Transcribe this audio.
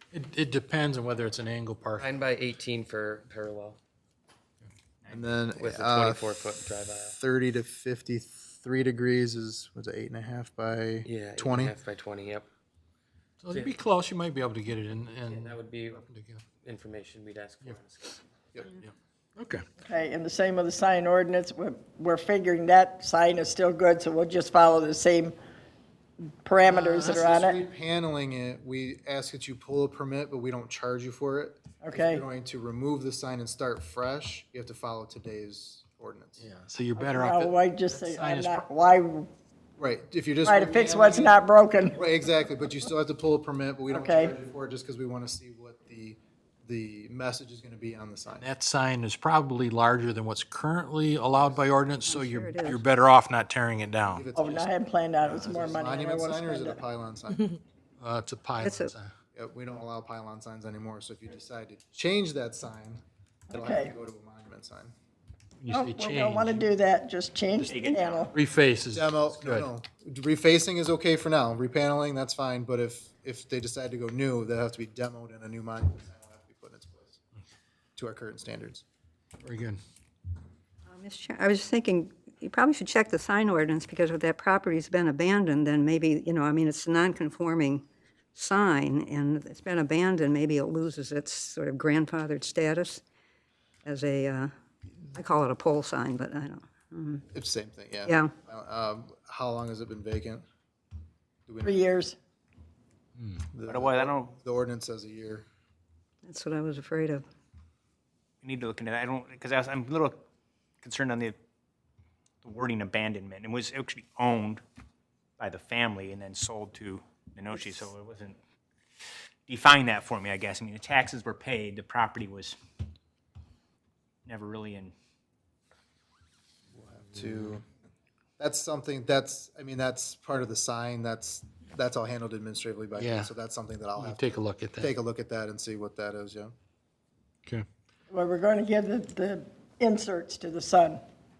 It, it depends on whether it's an angle parking. nine by eighteen for parallel And then with a uh, twenty-four foot drive aisle. 30 to 53 degrees is, was it eight and a half by Yeah, eight and a 20? half by twenty. Yep, So it'd be close, you might be able to get it in, in. that would be information we'd ask for. on a scale. Okay. Okay, and the same with the sign ordinance, we're, we're figuring that sign is still good, so we'll just follow the same Uh, parameters that are on it. Paneling it, we ask that you pull a permit, but we don't charge you for it. If Okay, you're going to remove the sign and start fresh, you have to follow today's ordinance. Yeah, so you're better off. now Uh, why just say, sign I'm is not, why Right, if you're just. try to fix repaneling what's it- not broken? Right, exactly, but you still have to pull a permit, but we don't Okay. charge you for it just because we want to see what the, the message is going to be on the sign. That sign is probably larger than what's currently allowed by ordinance, so you're, you're better off not tearing it down. Oh, no, I hadn't planned on it, it's more Is it a money than I Monument want to sign or is spend it a it. pylon sign? Uh, it's a pylon It's a- sign. Yeah, We don't allow pylon signs anymore, so if you decide to change that sign, it'll have to Okay. go to a monument sign. You Oh, say We don't want to change, do that, just change the panel. reface is Demo, is no, good. no, refacing is okay for now, repaneling, that's fine, but if, if they decide to go new, they'll have to be demoed and a new monument sign will have to be put in its place to our current standards. Very good. Mr. Chair, Oh, I was just thinking, you probably should check the sign ordinance, because if that property's been abandoned, then maybe, you know, I mean, it's a non-conforming sign, and if it's been abandoned, maybe it loses its sort of grandfathered status as a, uh, I call it a pole sign, but I don't, It's the same thing, yeah. yeah. Um, how long has it been vacant? Three years, By the way, uh, I don't, The ordinance says a year. That's what I was afraid of. we need to look into that. I don't, because I was, I'm a little concerned on the the wording abandonment. It was actually owned by the family and then sold to Minoshi, so it wasn't, define that for me, I guess. I mean, the taxes were paid, the property was never really in, Mm-hmm. to, that's something, that's, I mean, that's part of the sign, that's, that's all handled administratively by me, Yeah. so that's something that I'll You have to take a look at that. take a look at that and see what that is, yeah. Okay. where we're going to give the, the inserts to the sun.